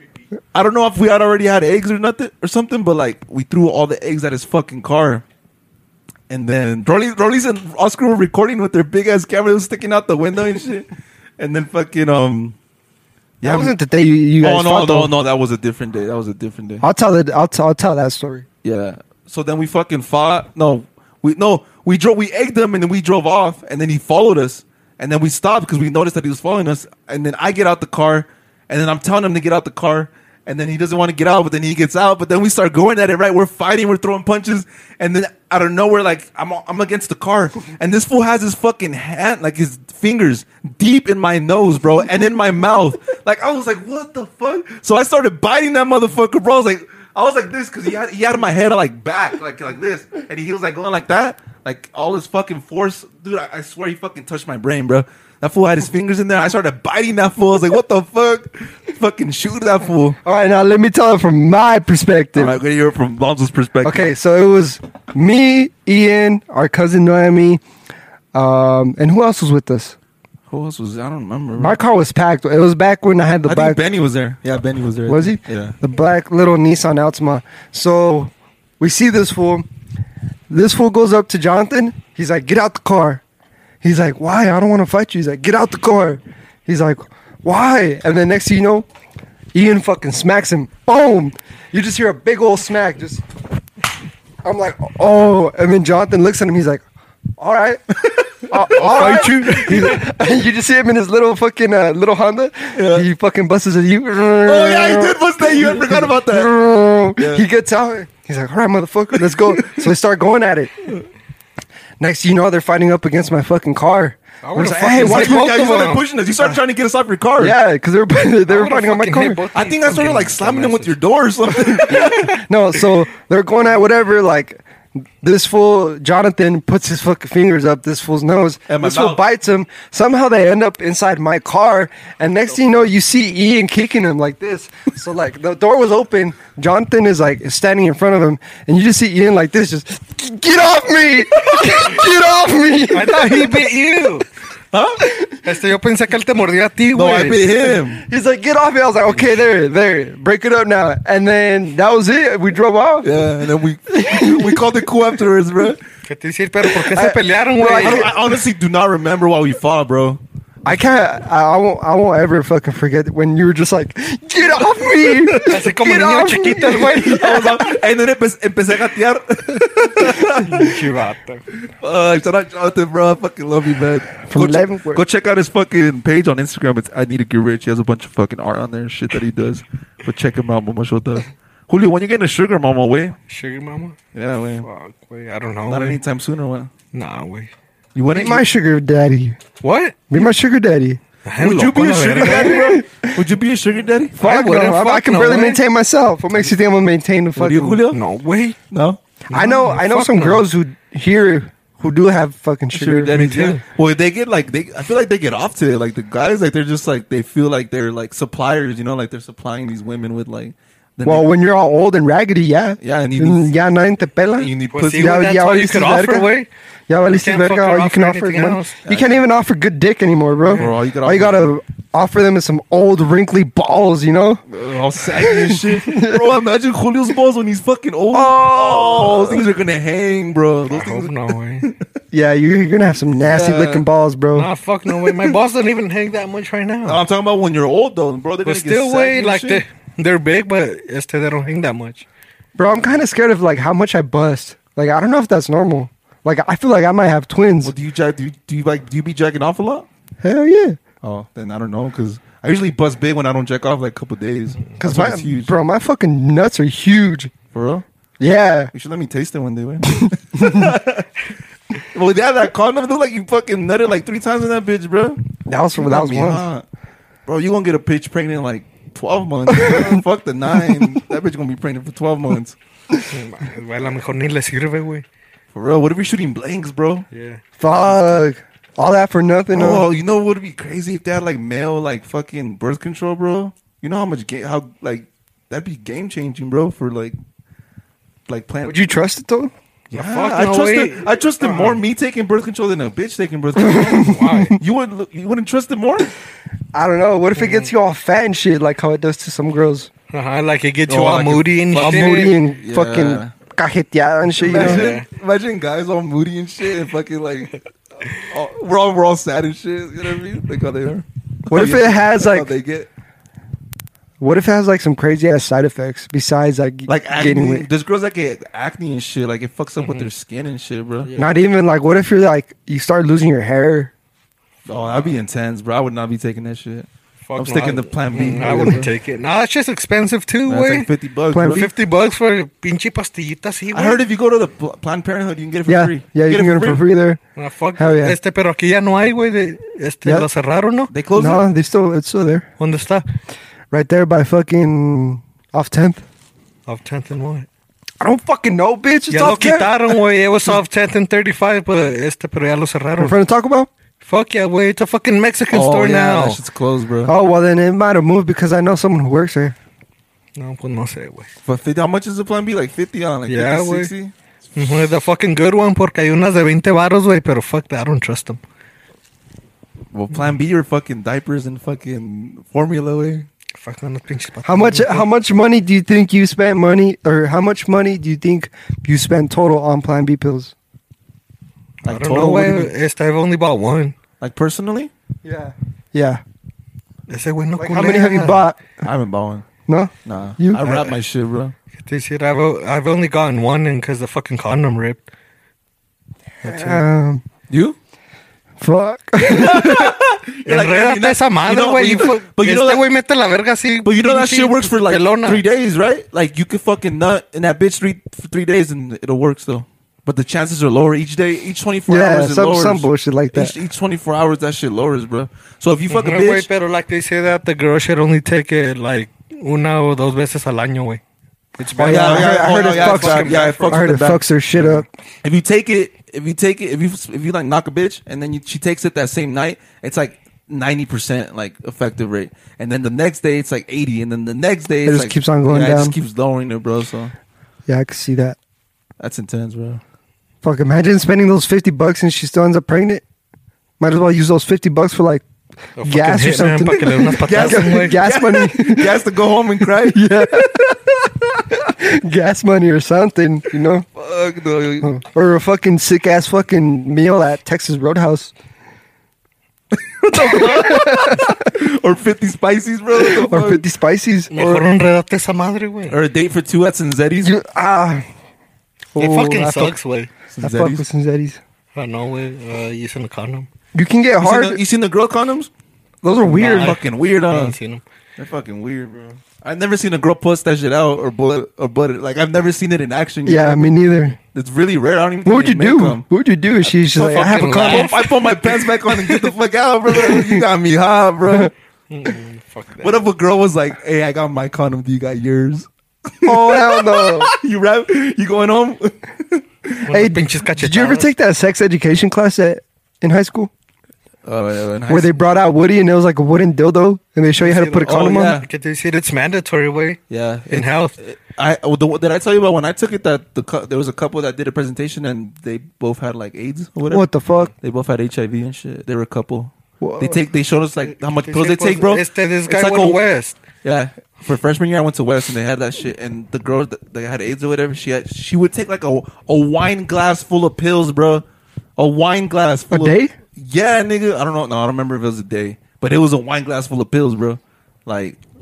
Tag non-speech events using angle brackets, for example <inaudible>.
I don't know if we had already had eggs or nothing or something, but like we threw all the eggs at his fucking car. And then Rolly, Rollies and Oscar were recording with their big ass camera that was sticking out the window and shit. And then fucking um That wasn't the day you, you guys Oh no, fought, no, though. no, that was a different day. That was a different day. I'll tell it. I'll, t- I'll tell that story. Yeah. So then we fucking fought. No, we no, we drove. We egged him, and then we drove off. And then he followed us, and then we stopped because we noticed that he was following us. And then I get out the car, and then I'm telling him to get out the car, and then he doesn't want to get out, but then he gets out. But then we start going at it. Right, we're fighting, we're throwing punches, and then out of nowhere, like I'm I'm against the car, and this fool has his fucking hand, like his fingers deep in my nose, bro, and in my mouth. Like I was like, what the fuck? So I started biting that motherfucker, bro. I was like. I was like this because he had he had my head like back, like like this, and he was like going like that, like all his fucking force, dude. I, I swear he fucking touched my brain, bro. That fool had his fingers in there. I started biting that fool. I was like, what the fuck? fucking shoot that fool. All right, now let me tell it from my All perspective. right, gonna hear it from Lonzo's perspective. Okay, so it was me, Ian, our cousin Noemi, um, and who else was with us? who else was? I don't remember. My car was packed. It was back when I had the I black. think Benny was there. Yeah, Benny was there. was he? Yeah. The black little Nissan Altima. So we see this fool. This fool goes up to Jonathan. He's like, "Get out the car." He's like, "Why? I don't want to fight you." He's like, "Get out the car." He's like, "Why?" And then next thing you know, Ian fucking smacks him. Boom. You just hear a big old smack. Just, I'm like, oh. And then Jonathan looks at him. He's like, <laughs> all right. Uh, all right. you. <laughs> He's like- you just see him in his little fucking uh, little Honda. He fucking busts at you. Oh yeah, he did was that you had forgot about that. <laughs> He gets out. He's like, all right, motherfucker, let's <laughs> go. so they start going at it. Next, you know, they're fighting up against my fucking car. I would've was like, fucking hey, why Why Like, you both both guys of them. started pushing us? You started trying to get us off your car. Yeah, because they were <laughs> they were fighting on my Fucking hit car. both I these think I started fucking like slamming him with dumbasses. your door or something. No, so they're going at whatever. Like this fool Jonathan puts his fucking fingers up this fool's nose. And my this fool mouth. bites him. Somehow they end up inside my car, and next thing you know, you see Ian kicking him like this. So like the door was open. Jonathan is like standing in front of him, and you just see Ian like this, just get off me, <laughs> get off me. I <laughs> thought he <laughs> bit you. Este, yo pensé que él te mordía a ti, No, güey. I bit him. He's like, get off me. I was like, okay, there, there, break it up now. And then that was it. We drove off. Yeah, and then we <laughs> we called it cool afterwards, bro. ¿Qué te decir, pero por qué se pelearon, güey? Ah, I, don't, I honestly do not remember why we fought, bro. I can't. I, I won't. I won't ever fucking forget when you were just like, "Get off me!" Así como Get niño off chiquito, me." el güey. I was like, and then empe- empecé a gatear. Chivato. Uh, shout out Jonathan, bro. I fucking love you, man. From go, check, Leavenworth. go check out his fucking page on Instagram. It's I Need to Get Rich. He has a bunch of fucking art on there and shit that he does. But check him out, Mama Shota. Julio, when you getting a sugar mama way? Sugar mama. Yeah, way. Fuck, güey. I don't know. Not güey. anytime soon or what? Nah, güey. You Be wouldn't? my sugar daddy. What? Be my sugar daddy. would you be a sugar daddy, bro? Would you be a sugar daddy? I Fuck no, wouldn't, I, I fuck can no, barely man. maintain myself. What makes you think I'm gonna maintain the Would you, fucking? Julio? No, güey. No. I know. I know fuck some no. girls who here who do have fucking sugar. Sugar daddy Me too. too. Well, they get like they. I feel like they get off today. Like the guys, like they're just like they feel like they're like suppliers. You know, like they're supplying these women with like. the Well, when you're all old and raggedy, yeah. Yeah, and you Mm, need- ya nadie te pela. you need Pues pussy. sí, güey. That's all you valiste could offer, verga. güey. Ya valiste can't verga. fucking All you can offer offer is anything money. else. You can't even offer good dick anymore, bro. Bro, all you can all you offer- gotta offer them is some old wrinkly balls, you know? all saggy <laughs> and shit. Bro, imagine Julio's balls when he's fucking old. Oh. those things are gonna hang, bro. I Those hope things. no, güey. Yeah, you- you're gonna have some nasty Yeah. looking balls, bro. Nah, fuck no, way. My boss doesn't even hang that much right now. I'm talking about when you're old, though, bro. They're but gonna still, get güey, saggy like Oh, like they, shit. they're big, but este, they don't hang that much. Bro, I'm kind of scared of like how much I bust. Like I don't know if that's normal. Like I feel like I might have twins. Well, do you jack? Do you, do you like? Do you be jacking off a lot? Hell yeah, Oh, then I don't know because I usually bust big when I don't jack off like a couple days. because That's why my it's huge, bro, my fucking nuts are huge. for real. Yeah, You should let me taste it one day, man. <laughs> well, yeah, that condom look like you fucking nutted like three times in that bitch, bro. that was from that Got was me one. hot. Bro, you gonna get a bitch pregnant in like twelve months? bro. Fuck the nine. That bitch gonna be pregnant for twelve months. Güey, a lo mejor ni le sirve, güey. For real. What if you're shooting blanks, bro? Yeah. Fuck, all that for nothing. huh? Oh, you know what would be crazy if they had like male like fucking birth control, bro? You know how much game how like that'd be game changing, bro, for like like plant. Would you trust it though? yeah, fuck I no trusted way. I trusted Uh-huh. more me taking birth control than a bitch taking birth control. Why? you wouldn't you wouldn't trust it <laughs> <laughs> more? I don't know. What if it gets you all fat and shit, like how it does to some girls? Uh-huh, like it gets you Oh, all like it- moody and All shit. moody and Yeah. fucking cajeteada and shit. <laughs> You know? Imagine, imagine guys all moody and shit and fucking like all, we're all we're all sad and shit. You know what I mean? Like how they are. What if it has, That's how like- they get What if it has like some crazy ass side effects besides like like gaining acne? weight? There's girls that get acne and shit. Like it fucks Mm-hmm. up with their skin and shit, bro. Not even like what if you're like you start losing your hair? Oh, that'd be intense, bro. I would not be taking that shit. Fuck I'm no, sticking to I- Plan B. I wouldn't take it. Nah, it's just expensive too, That's güey. like 50 bucks. Plan bro. B. 50 bucks for pinche pastillita así, güey. I heard if you go to the pl- Planned Parenthood, you can get it for Yeah, free. yeah, you can get it for free there. Ah, fuck. Hell yeah. Este, pero aquí ya no hay, güey. de- Este, Yeah. lo cerraron, ¿no? They close it. No, they still it's still there, ¿Dónde está? right there by fucking off tenth. Off 10th and what? I don't fucking know, bitch. It's Ya lo off 10th. quitaron, güey. <laughs> It was off 10th and 35, but este, pero ya lo cerraron. In front of Taco Bell. Fuck yeah, güey. It's a fucking Mexican Oh, store now. That shit's closed, bro. Oh well, then it might have moved because I know someone who works there. No, pues no sé, güey. But 50, how much is the Plan B? Like 50 on like Yeah, 50, güey. 60? Ujú, The fucking good one, porque hay unas de 20 baros, güey. Pero fuck that, I don't trust them. Well, Plan B are fucking diapers and fucking formula, way. Fuck, no, no pinches patas. How much? How much money do you think you spent money, or how much money do you think you spent total on Plan B pills? Like I don't know, what do you güey. mean? Este, I've only bought one. Like personally, Yeah. Yeah. Ese güey no Like, how many have you culea. bought? I haven't bought one. No. Nah, You- I wrap my shit, bro. Dude, shit, I've, o- I've only gotten one in because the fucking condom ripped. Um, You? fuck. <laughs> like, Enrédate you know- esa you madre, know- güey. you know- y fu- but you know Este that- güey mete la verga así. But you know that pinche shit works for like pelona. three days, right? Like you could fucking nut in that bitch three three days and it'll work still. But the chances are lower each day, each twenty four Yeah, hours. it some- lowers. some bullshit like that. Each, each twenty four hours, that shit lowers, bro. So if you <laughs> fuck No, a güey, bitch, pero like they say that the girl should only take it like una o dos veces al año, güey. It's Oh, bad. yeah, I heard- I oh, heard no, it yeah, fucks fucking up. Yeah, it fucks I heard with it that. fucks her shit up. If you take it, if you take it, if you if you like knock a bitch and then you, she takes it that same night, it's like ninety percent like effective rate, and then the next day it's like eighty, and then the next day It it's just like- keeps on going yeah, It down. just keeps lowering it, bro. So Yeah, I could see that. that's intense, <laughs> bro. Fuck, imagine spending those 50 bucks and she still ends up pregnant. Might as well use those 50 bucks for like A fucking gas or hitman something. pa' que le dé unas <laughs> gas, patadas, güey. gas money. <laughs> He has to go home and cry. yeah. gas money or something, you know? <laughs> Fuck, no. Or a fucking sick ass fucking meal at Texas Roadhouse. or fifty spices, bro. What the Or fuck? 50 spices. Mejor enredate esa madre, güey. Or a date for two at Sinzetti's. You- ah. It Oh, fucking I fuck- sucks, güey. I fuck with Sinzetti's. some Zeddies. I know, güey. Uh, using a condom. You can get You seen, the, hard. you seen the girl condoms? Those are weird. Nah. fucking weird, I huh? haven't seen 'em. They're fucking weird, bro. I've never seen a girl puss that shit out or bullet or bullet. Like I've never seen it in action. you Yeah, know? me neither. it's really rare. I don't even. What would you think they do? make 'em. What would you do if she's just like, I have a fucking condom? I pull, I pull my pants back on and get the fuck out, bro. You got me hot, <laughs> bro. Fuck that. What if a girl was like, "Hey, I got my condom. Do you got yours?" Oh hell no! <laughs> you rap? You going home? Hey, pinches Did you ever cachetadas. take that sex education class at in high school Oh, yeah, in high where they brought out Woody and it was like a wooden dildo and they show you how to put a Oh, condom yeah. on? Get this shit. It's mandatory, way. Yeah, In it- health. I oh, the, did I tell you about when I took it that the cou- there was a couple that did a presentation and they both had like AIDS or whatever. What the fuck? They both had HIV and shit. They were a couple. Whoa. They take. They showed us like how much This pills they shit was- take, bro. Este, this It's guy like went a- west. Yeah, for freshman year I went to West and they had that shit. And the girl that that had AIDS or whatever, she had, she would take like a a wine glass full of pills, bro. A wine glass full day? Of, yeah, nigga. I don't know. No, I don't remember if it was a day, but it was a wine glass full of pills, bro. Like